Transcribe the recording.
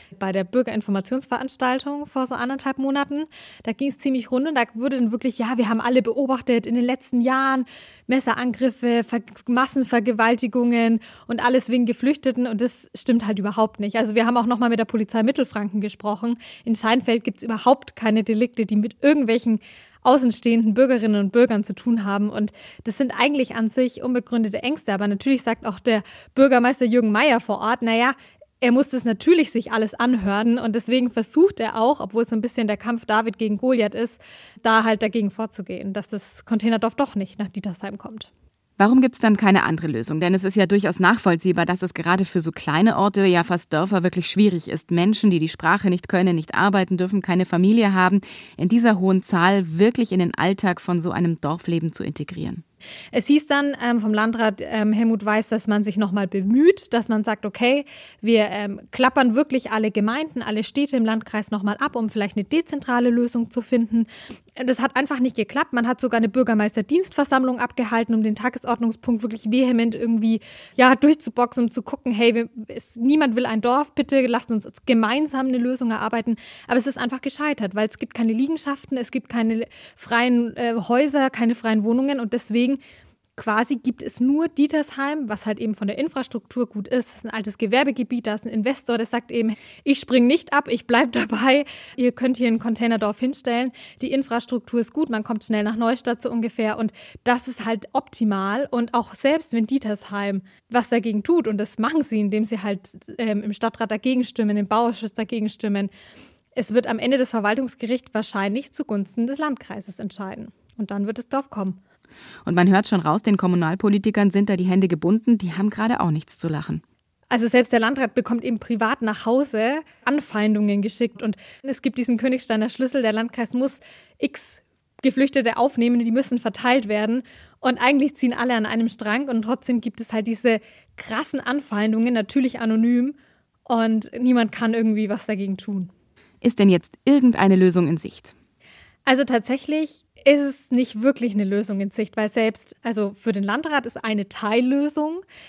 Bei der Bürgerinformationsveranstaltung vor so anderthalb Monaten, da ging es ziemlich rund und da wurde dann wirklich, ja, wir haben alle beobachtet in den letzten Jahren Messerangriffe, Ver Massenvergewaltigungen und alles wegen Geflüchteten und das stimmt halt überhaupt nicht. Also wir haben auch nochmal mit der Polizei Mittelfranken gesprochen. In Scheinfeld gibt es überhaupt keine Delikte, die mit irgendwelchen außenstehenden Bürgerinnen und Bürgern zu tun haben. Und das sind eigentlich an sich unbegründete Ängste. Aber natürlich sagt auch der Bürgermeister Jürgen Mayer vor Ort, naja, er muss das natürlich sich alles anhören und deswegen versucht er auch, obwohl es so ein bisschen der Kampf David gegen Goliath ist, da halt dagegen vorzugehen, dass das Containerdorf doch nicht nach Dietersheim kommt. Warum gibt es dann keine andere Lösung? Denn es ist ja durchaus nachvollziehbar, dass es gerade für so kleine Orte, ja fast Dörfer, wirklich schwierig ist. Menschen, die die Sprache nicht können, nicht arbeiten dürfen, keine Familie haben, in dieser hohen Zahl wirklich in den Alltag von so einem Dorfleben zu integrieren. Es hieß dann ähm, vom Landrat ähm, Helmut Weiß, dass man sich nochmal bemüht, dass man sagt, okay, wir ähm, klappern wirklich alle Gemeinden, alle Städte im Landkreis nochmal ab, um vielleicht eine dezentrale Lösung zu finden. Das hat einfach nicht geklappt. Man hat sogar eine Bürgermeisterdienstversammlung abgehalten, um den Tagesordnungspunkt wirklich vehement irgendwie ja, durchzuboxen, um zu gucken, hey, wir, es, niemand will ein Dorf, bitte lasst uns gemeinsam eine Lösung erarbeiten. Aber es ist einfach gescheitert, weil es gibt keine Liegenschaften, es gibt keine freien äh, Häuser, keine freien Wohnungen und deswegen deswegen quasi gibt es nur Dietersheim, was halt eben von der Infrastruktur gut ist. Es ist ein altes Gewerbegebiet, da ist ein Investor, der sagt eben, ich springe nicht ab, ich bleibe dabei. Ihr könnt hier ein Containerdorf hinstellen. Die Infrastruktur ist gut, man kommt schnell nach Neustadt so ungefähr und das ist halt optimal. Und auch selbst wenn Dietersheim was dagegen tut, und das machen sie, indem sie halt ähm, im Stadtrat dagegen stimmen, im Bauausschuss dagegen stimmen, es wird am Ende des Verwaltungsgerichts wahrscheinlich zugunsten des Landkreises entscheiden. Und dann wird das Dorf kommen. Und man hört schon raus, den Kommunalpolitikern sind da die Hände gebunden, die haben gerade auch nichts zu lachen. Also selbst der Landrat bekommt eben privat nach Hause Anfeindungen geschickt und es gibt diesen Königsteiner Schlüssel, der Landkreis muss x Geflüchtete aufnehmen, die müssen verteilt werden und eigentlich ziehen alle an einem Strang und trotzdem gibt es halt diese krassen Anfeindungen, natürlich anonym und niemand kann irgendwie was dagegen tun. Ist denn jetzt irgendeine Lösung in Sicht? Also tatsächlich ist es nicht wirklich eine Lösung in Sicht, weil selbst, also für den Landrat ist eine Teillösung